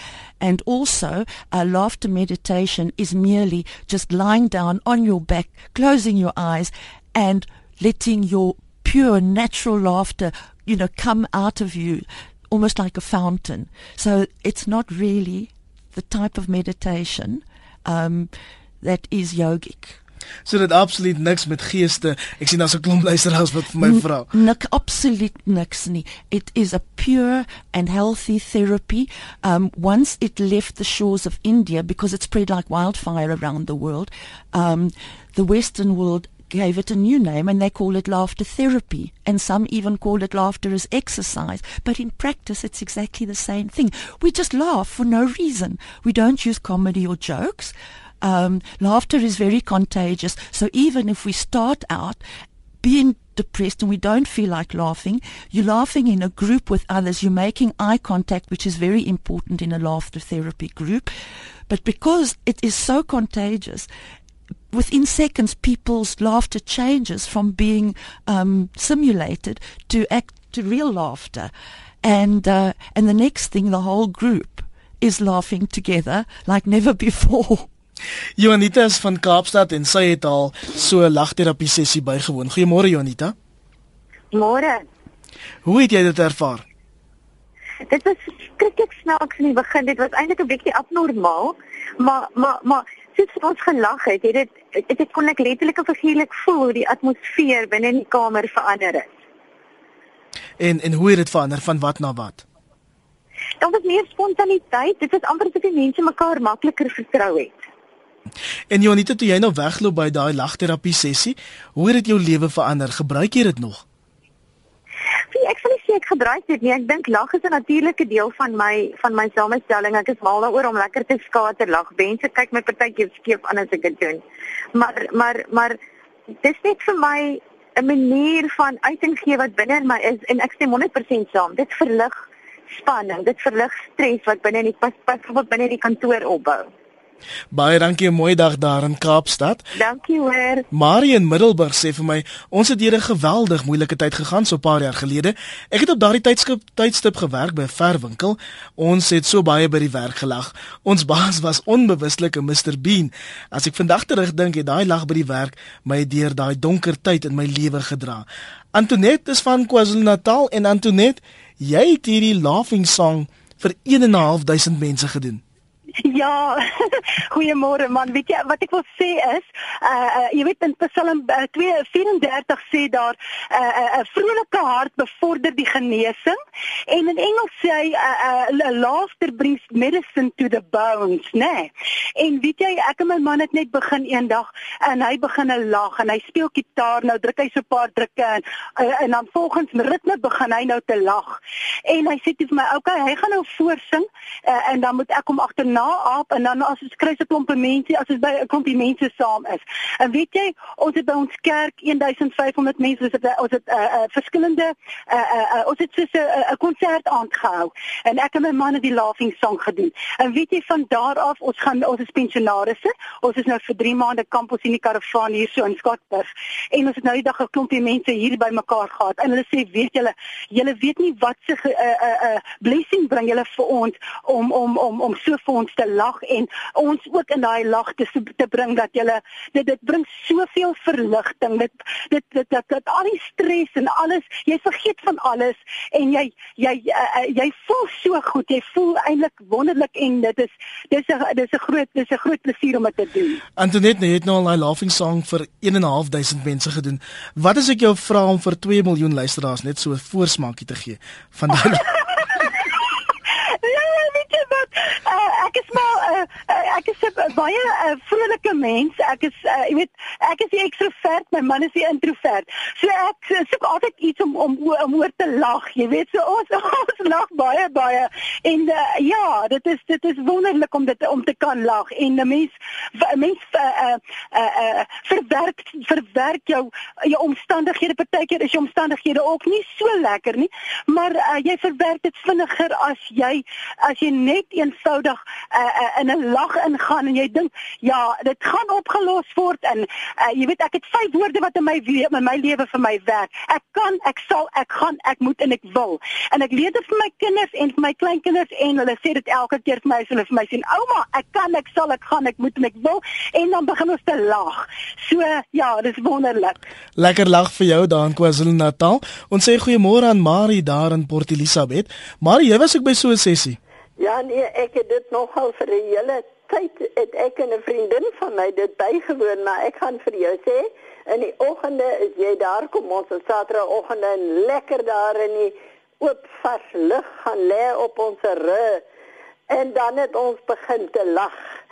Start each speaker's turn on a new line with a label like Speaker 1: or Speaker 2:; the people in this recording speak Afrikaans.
Speaker 1: and also a laughter meditation is merely just lying down on your back closing your eyes and letting your pure natural laughter, you know, come out of you almost like a fountain. So it's not really the type of meditation um, that is yogic.
Speaker 2: So dit absoluut niks met geeste. Ek sien daar's 'n klomp luisteraars wat vir my vra.
Speaker 1: Nik absoluut niks nie. It is a pure and healthy therapy. Um once it left the shores of India because it spread like wildfire around the world, um the western world gave it a new name and they call it laughter therapy. And some even call it laughter as exercise. But in practice, it's exactly the same thing. We just laugh for no reason. We don't use comedy or jokes. Um, laughter is very contagious. So even if we start out being depressed and we don't feel like laughing, you're laughing in a group with others. You're making eye contact, which is very important in a laughter therapy group. But because it is so contagious, within seconds, people's laughter changes from being um, simulated to act to real laughter, and uh, and the next thing, the whole group is laughing together like never before.
Speaker 2: Jonita is van Kaapstad en sy het al so 'n lagterapie sessie bygewoon. Goeiemôre Jonita.
Speaker 3: Môre.
Speaker 2: Hoe het jy dit ervaar?
Speaker 3: Dit was skrikkelik snaaks in die begin. Dit was eintlik 'n bietjie abnormaal, maar maar maar soos ons gelag het, het dit ek kon ek letterlik en figuurlik voel hoe die atmosfeer binne in die kamer verander het.
Speaker 2: En en hoe het dit verander van wat na wat?
Speaker 3: Daar was meer spontaniteit. Dit was amper asof die mense mekaar makliker vertrou het.
Speaker 2: En Jonita, toe jy nou wegloop by daai lagterapie sessie, hoe het dit jou lewe verander? Gebruik jy dit nog?
Speaker 3: Wie ek sê ek gebruik dit nie. Ek dink lag is 'n natuurlike deel van my van my samestelling. Ek is mal daaroor om lekker te skater lag. Mense kyk my partykeer skeef aan as ek dit doen. Maar maar maar dis net vir my 'n manier van uiting gee wat binne in my is en ek stem 100% saam. Dit verlig spanning, dit verlig stres wat binne in die pas pas wat binne die kantoor opbou.
Speaker 2: Baie dankie, mooi dag daar in Kaapstad.
Speaker 3: Dankie hoor.
Speaker 2: Marie in Middelburg sê vir my, ons het deur 'n geweldig moeilike tyd gegaan so 'n paar jaar gelede. Ek het op daardie tydskip tydstip gewerk by 'n verwinkel. Ons het so baie by die werk gelag. Ons baas was onbewuslik 'n Mr Bean. As ek vandag terugdink, het daai lag by die werk my deur daai donker tyd in my lewe gedra. Antoinette is van KwaZulu-Natal en Antoinette, jy het hierdie laughing song vir 1.500 mense gedoen.
Speaker 4: Ja, goeiemôre man. Weet jy wat ek wil sê is, uh, uh jy weet in Psalm uh, 2:34 sê daar 'n uh, 'n uh, vrolike hart bevorder die genesing en in Engels sê hy 'n uh, uh, laughter brings medicine to the bones, né? Nee. En weet jy, ek en my man het net begin eendag en hy begin 'n lag en hy speel gitaar, nou druk hy so 'n paar drukke en uh, en dan volgens ritme begin hy nou te lag. En hy sê vir my, "Oké, okay, hy gaan nou voorsing uh, en dan moet ek hom agterna aap en dan as ons kry se klompe mense as ons by 'n klompie mense saam is. En weet jy, ons het by ons kerk 1500 mense, ons het ons het 'n uh, uh, verskillende uh, uh, uh, ons het so 'n uh, konsert aangehou en ek en my man het die laughing song gedoen. En weet jy van daar af ons gaan ons is pensionarisse. Ons is nou vir 3 maande kampus in die karavaan hier so in Skatburg. En ons het nou die dag 'n klompie mense hier by mekaar gehad en hulle sê weet julle, julle weet nie wat se 'n uh, uh, uh, blessing bring julle vir ons om om om om so vir ons te lag en ons ook in daai lag te te bring dat jy dit dit bring soveel verligting dit dit dit dat, dat al die stres en alles jy vergeet van alles en jy jy uh, jy voel so goed jy voel eintlik wonderlik en dit is dis 'n dis 'n groot dis 'n groot plesier om dit te doen.
Speaker 2: Antoinette het nou al daai laughing song vir 1 en 'n half duisend mense gedoen. Wat as ek jou vra om vir 2 miljoen luisteraars net so 'n voorsmaakie te gee van daai
Speaker 4: ek is maar uh, ek is 'n baie uh, vrolike mens. Ek is uh, jy weet, ek is die ekstrovert, my man is die introvert. So ek soek altyd iets om om om oor te lag. Jy weet, so ons ons lag baie baie. En uh, ja, dit is dit is wonderlik om dit om te kan lag. En 'n mens 'n mens uh, uh, uh, uh, verwerk verwerk jou jou omstandighede. Partykeer is jou omstandighede ook nie so lekker nie, maar uh, jy verwerk dit vinniger as jy as jy net eenvoudig uh, in 'n lag ingaan en jy dink ja, dit gaan opgelos word en uh, jy weet ek het vyf woorde wat in my in my lewe vir my werk. Ek kan, ek sal, ek gaan, ek moet en ek wil. En ek leer dit vir my kinders en vir my kleinkinders en hulle sê dit elke keer vir my as hulle vir my sê, "Ouma, ek kan, ek sal, ek gaan, ek moet en ek wil." En dan begin ons te lag. So ja, dis wonderlik.
Speaker 2: Lekker lag vir jou daar in KwaZulu-Natal. Ons sê goeiemôre aan Marie daar in Port Elizabeth. Marie, jy was ek by so 'n sessie.
Speaker 5: Ja nee, ek het dit nogal vir 'n hele tyd het ek en 'n vriendin van my dit bygewoon, maar ek gaan vir jou sê, in die oggende is jy daar kom ons op Saterdagoggende en lekker daar in die oop vars lug gaan lê op ons rug. En dan het ons begin te lag